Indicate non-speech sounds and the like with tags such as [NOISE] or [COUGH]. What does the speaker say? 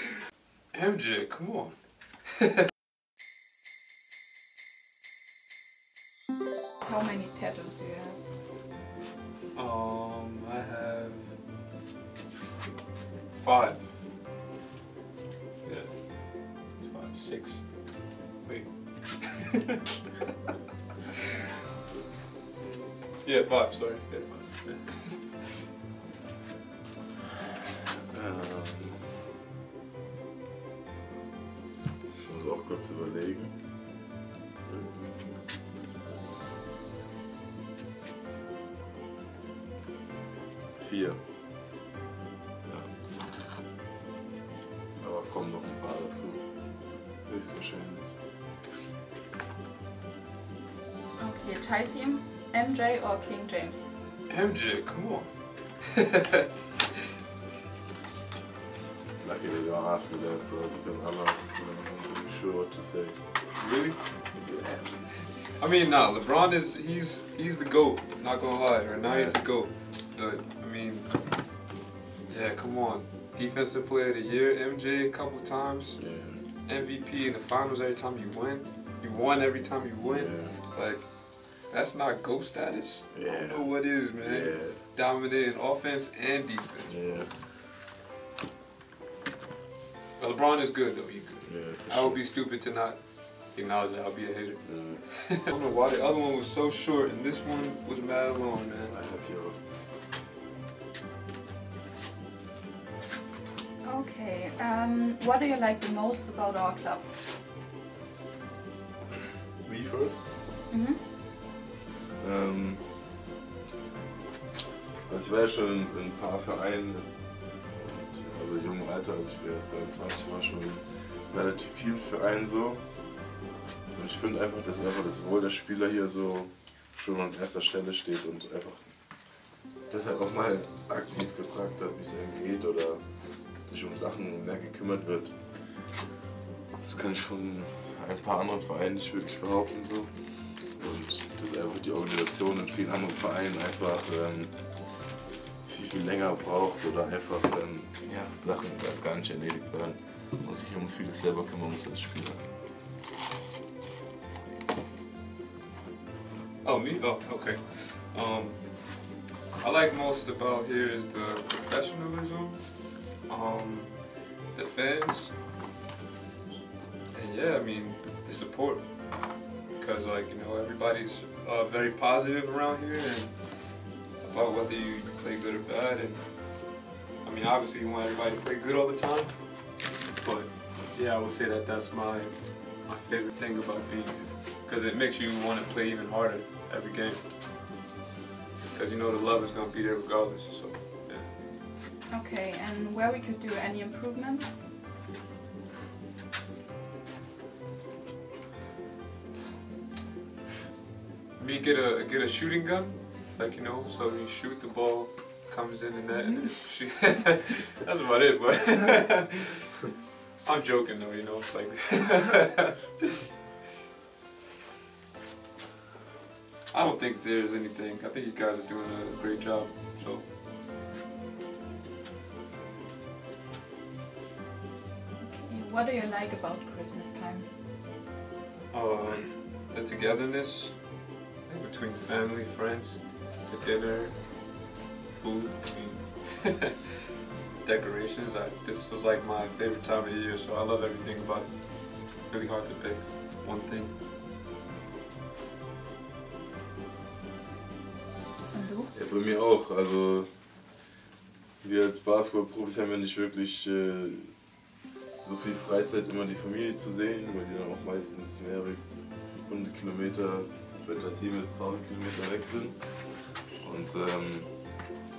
MJ, come on. [LAUGHS] How many tattoos do you have? Um, I have five. Yeah, five, six. Wait. [LAUGHS] yeah, five. Sorry. Yeah, five. Yeah. Kurz überlegen. Vier. Ja. Aber kommen noch ein paar dazu. Höchstwahrscheinlich. Okay, Tyson, MJ or King James? MJ, come on. [LAUGHS] You asked me that, bro, because I'm not, I'm really sure what to say. Really? [LAUGHS] I mean, nah. LeBron is he's he's the goat. Not gonna lie, right now he's the goat. But I mean, yeah, come on. Defensive Player of the Year, MJ, a couple times. Yeah. MVP in the finals every time you win. You won every time you win. Yeah. Like, that's not GOAT status. Yeah. I don't know what is, man. Yeah. Dominating offense and defense. Yeah. But LeBron is good though. He's good. Yeah. for I would be stupid to not acknowledge that. I'll be a hater. Yeah. [LAUGHS] I don't know why the other one was so short and this one was mad long, man. I have your Okay, um, what do you like the most about our club? Me first? Mhm. Ähm, also ich war schon in, in ein paar Vereinen, Alter, also ich bin erst 23, war schon relativ vielen Vereinen so. Und ich finde einfach, dass einfach das Wohl der Spieler hier so schon an erster Stelle steht und einfach deshalb auch mal aktiv gefragt hat, wie es einem geht oder sich um Sachen mehr gekümmert wird. Das kann ich von ein paar anderen Vereinen nicht wirklich behaupten so. Und dass einfach die Organisation in vielen anderen Vereinen einfach ähm, viel, länger braucht oder einfach ähm, ja, Sachen erst gar nicht erledigt werden und sich um vieles selber kümmern muss als Spieler. Oh, me? Oh, okay. Um, I like most about here is the professionalism, um, the fans, and yeah, I mean the support. Because like you know everybody's uh, very positive around here and about whether you play good or bad. And I mean obviously you want everybody to play good all the time, but yeah, I would say that that's my my favorite thing about being here because it makes you want to play even harder every game. Because you know the love is going to be there regardless. So, yeah. Okay, and where we could do any improvements? Me get a get a shooting gun, like you know, so you shoot the ball, comes in the net, and [LAUGHS] shoot. [LAUGHS] That's about it, but [LAUGHS] I'm joking though, you know. It's like I don't think there's anything. I think you guys are doing a great job. So. What do you like about Christmas time? Uh, the togetherness between family, friends, the dinner, food, I mean, [LAUGHS] decorations. I, this is like my favorite time of the year, so I love everything about it. Really hard to pick one thing. Und du? Ja, bei mir auch. Also wir als Basketballprofis haben ja nicht wirklich äh, so viel Freizeit, immer die Familie zu sehen, weil die dann auch meistens mehrere hundert Kilometer, wenn das Team jetzt 1000 Kilometer weg sind. Und ähm,